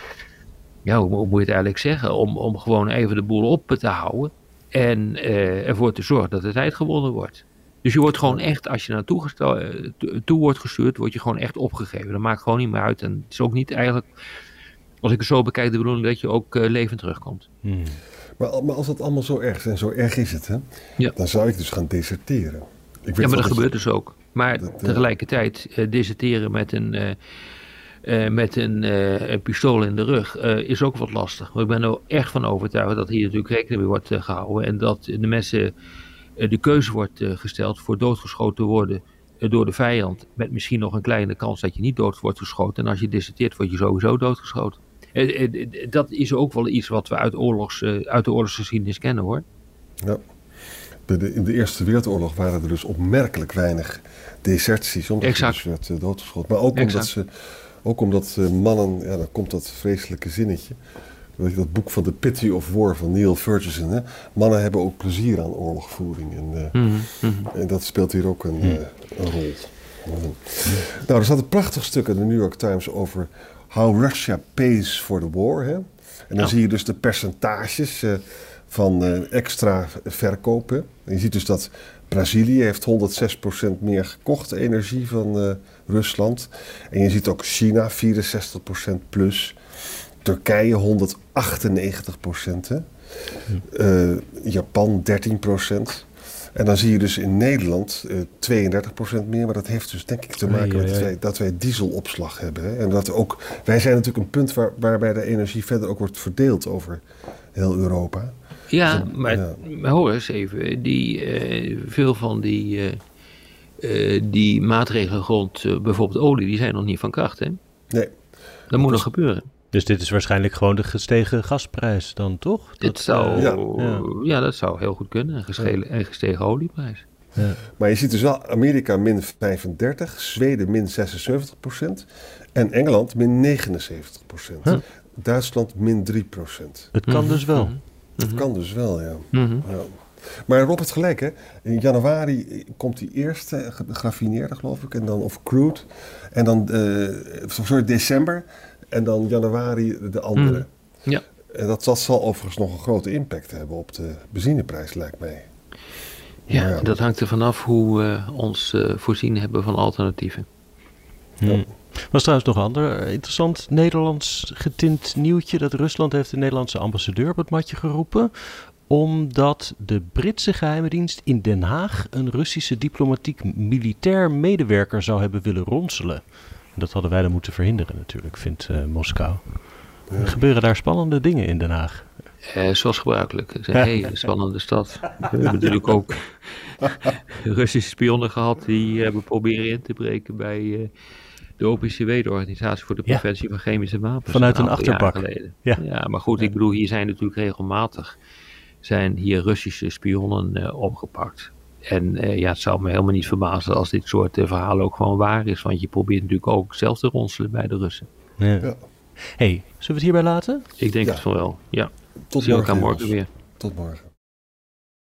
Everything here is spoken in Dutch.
hoe moet je het eigenlijk zeggen, om, om gewoon even de boel op te houden en ervoor te zorgen dat de tijd gewonnen wordt. Dus je wordt gewoon echt, als je naartoe toe wordt gestuurd, word je gewoon echt opgegeven. Dat maakt gewoon niet meer uit. En het is ook niet eigenlijk als ik het zo bekijk, de bedoeling dat je ook uh, levend terugkomt. Hmm. Maar, maar, als dat allemaal zo erg is, en zo erg is het, hè, ja. dan zou ik dus gaan deserteren. Ik weet ja, maar dat, gebeurt dus ook. Maar dat, tegelijkertijd uh, deserteren met een, uh, met een, een, pistool in de rug is ook wat lastig. Maar ik ben er echt van overtuigd dat hier natuurlijk rekening mee wordt gehouden. En dat de mensen de keuze wordt gesteld voor doodgeschoten te worden door de vijand. Met misschien nog een kleine kans dat je niet dood wordt geschoten. En als je deserteert word je sowieso doodgeschoten. Eh, eh, dat is ook wel iets wat we uit, oorlogs, eh, uit de oorlogsgeschiedenis kennen hoor. Ja. in de Eerste Wereldoorlog waren er dus opmerkelijk weinig deserties. Omdat exact. dus werd doodgeschoten. Maar ook omdat, ze, ook omdat mannen, ja, dan komt dat vreselijke zinnetje. Weet je, dat boek van The Pity of War van Neil Ferguson. Hè? Mannen hebben ook plezier aan oorlogvoering. En, mm -hmm. en dat speelt hier ook een, mm. een rol. Nou, er staat een prachtig stuk in de New York Times over How Russia Pays for the War. Hè? En dan Ja. zie je dus de percentages eh, van eh, extra verkopen. En je ziet dus dat Brazilië heeft 106% meer gekocht energie van eh, Rusland. En je ziet ook China 64% plus. Turkije 198%. Hè? Eh, Japan 13%. En dan zie je dus in Nederland eh 32% meer. Maar dat heeft dus denk ik te maken met dat wij, dat wij dieselopslag hebben. Hè? En dat ook, wij zijn natuurlijk een punt waar, waarbij de energie verder ook wordt verdeeld over heel Europa. Ja, Dus, maar, ja. maar hoor eens even. Die, eh, veel van die, eh, eh, die maatregelen rond eh, bijvoorbeeld olie, die zijn nog niet van kracht. Hè? Nee, Dat moet nog gebeuren. Dus dit is waarschijnlijk gewoon de gestegen gasprijs dan, toch? Dit zou, eh, ja. ja. ja. dat zou heel goed kunnen. En gestegen, en gestegen olieprijs. maar je ziet dus wel Amerika min 35, Zweden min 76% en Engeland min 79%. Huh. Duitsland min 3%. Het kan Mhm, dus wel. mhm. Dat kan dus wel, ja. Mhm. Ja. Maar Rob heeft gelijk, hè. In januari komt die eerste ge- geraffineerde, geloof ik, en dan of crude. En dan, eh, sorry, december. En dan januari de andere. Mhm. Ja. En dat, dat zal overigens nog een grote impact hebben op de benzineprijs, lijkt mij. Ja, Ja. dat hangt er vanaf hoe we ons eh, voorzien hebben van alternatieven. Hmm. Was trouwens nog een ander eh, interessant Nederlands getint nieuwtje. Dat Rusland heeft de Nederlandse ambassadeur op het matje geroepen. Omdat de Britse geheime dienst in Den Haag een Russische diplomatiek militair medewerker zou hebben willen ronselen. En dat hadden wij dan moeten verhinderen natuurlijk, vindt eh, Moskou. Er gebeuren daar spannende dingen in Den Haag. Eh, zoals gebruikelijk. Het is een hele spannende stad. We hebben natuurlijk ook Russische spionnen gehad die hebben proberen in te breken bij eh, de OPCW, de Organisatie voor de Ja. Preventie van Chemische Wapens. Vanuit een jaren achterbak. geleden. Ja. Ja. maar goed, ik bedoel, hier zijn natuurlijk regelmatig zijn hier Russische spionnen eh, opgepakt. En eh, ja, het zou me helemaal niet verbazen als dit soort eh, verhalen ook gewoon waar is. Want je probeert natuurlijk ook zelf te ronselen bij de Russen. Ja. Ja. hey, zullen we het hierbij laten? Ik denk Ja. het van wel. Ja, Tot zie morgen, elkaar morgen weer. Tot morgen.